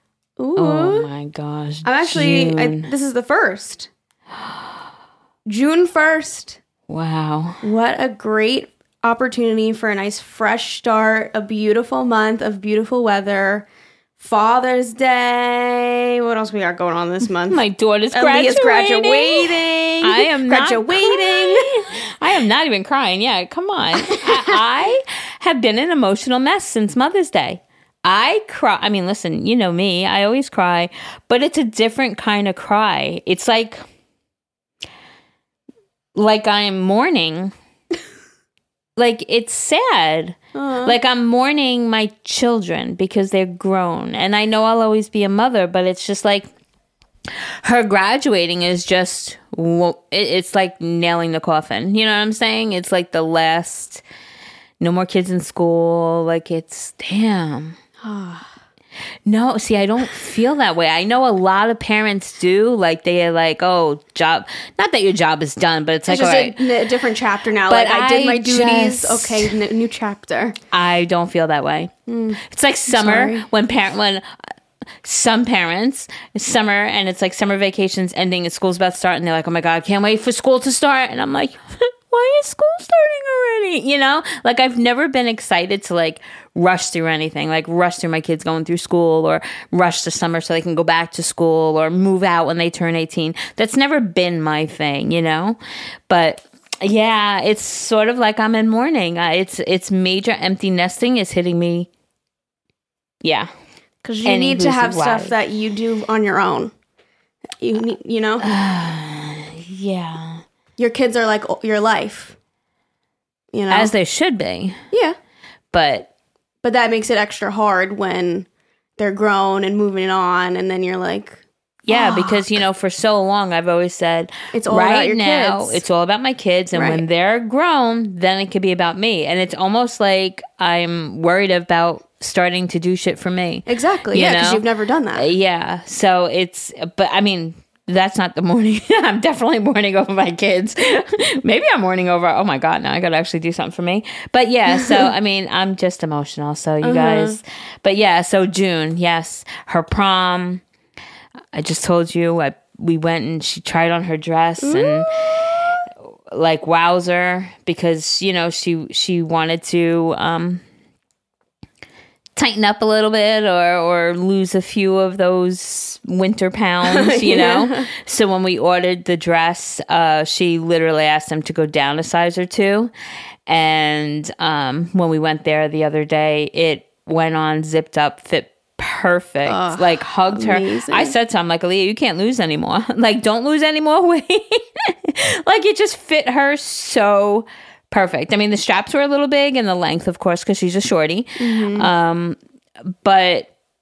Ooh. Oh my gosh. I'm actually, I, this is the first. June 1st. wow. What a great opportunity for a nice fresh start, a beautiful month of beautiful weather. Father's Day. What else we got going on this month? My daughter's Aaliyah's graduating. graduating. I am graduating. I am not even crying. Yeah, come on. I, I have been an emotional mess since Mother's Day. I cry. I mean, listen, you know me. I always cry, but it's a different kind of cry. It's like, like I am mourning. Like it's sad. Aw. Like I'm mourning my children because they're grown, and I know I'll always be a mother, but it's just like her graduating is just it's like nailing the coffin. You know what I'm saying? It's like the last. No more kids in school. Like it's damn. Ah. No, see, I don't feel that way. I know a lot of parents do. Like they are like, oh, job. Not that your job is done, but it's, It's like, just all right. a, a different chapter now. But like I did my duties. just- Okay, n- new chapter. I don't feel that way. It's like summer when parent when uh, some parents summer and it's like summer vacations ending and school's about to start and they're like, oh my god, I can't wait for school to start. And I'm like, why is school starting already? You know, like I've never been excited to like rush through anything, like rush through my kids going through school or rush the summer so they can go back to school or move out when they turn 18. That's never been my thing, you know, but yeah, it's sort of like I'm in mourning. Uh, it's it's major empty nesting is hitting me. Yeah, Because you need to have stuff that you do on your own. You need, you know, yeah, your kids are like your life. You know, as they should be. yeah, But but that makes it extra hard when they're grown and moving on, and then you're like, yeah, because you know, for so long I've always said It's all about your now kids. it's all about my kids, and when they're grown, then it could be about me. And it's almost like I'm worried about starting to do shit for me. exactly, You yeah, because you've never done that. Yeah. So it's, but I mean, that's not the morning. I'm definitely mourning over my kids. Maybe I'm mourning over, oh my God, now I got to actually do something for me. But yeah, so I mean, I'm just emotional. So Uh-huh. you guys, but yeah, so June, yes, her prom. I just told you, I, we went and she tried on her dress and like wowzer because you know she she wanted to um tighten up a little bit or or lose a few of those winter pounds you know? So when we ordered the dress uh she literally asked them to go down a size or two. And um when we went there the other day it went on zipped up fit perfect like hugged her. I said to him like Aaliyah, you can't lose anymore. Like don't lose any more weight. Like it just fit her so perfect. I mean, the straps were a little big and the length, of course, because she's a shorty. Um, but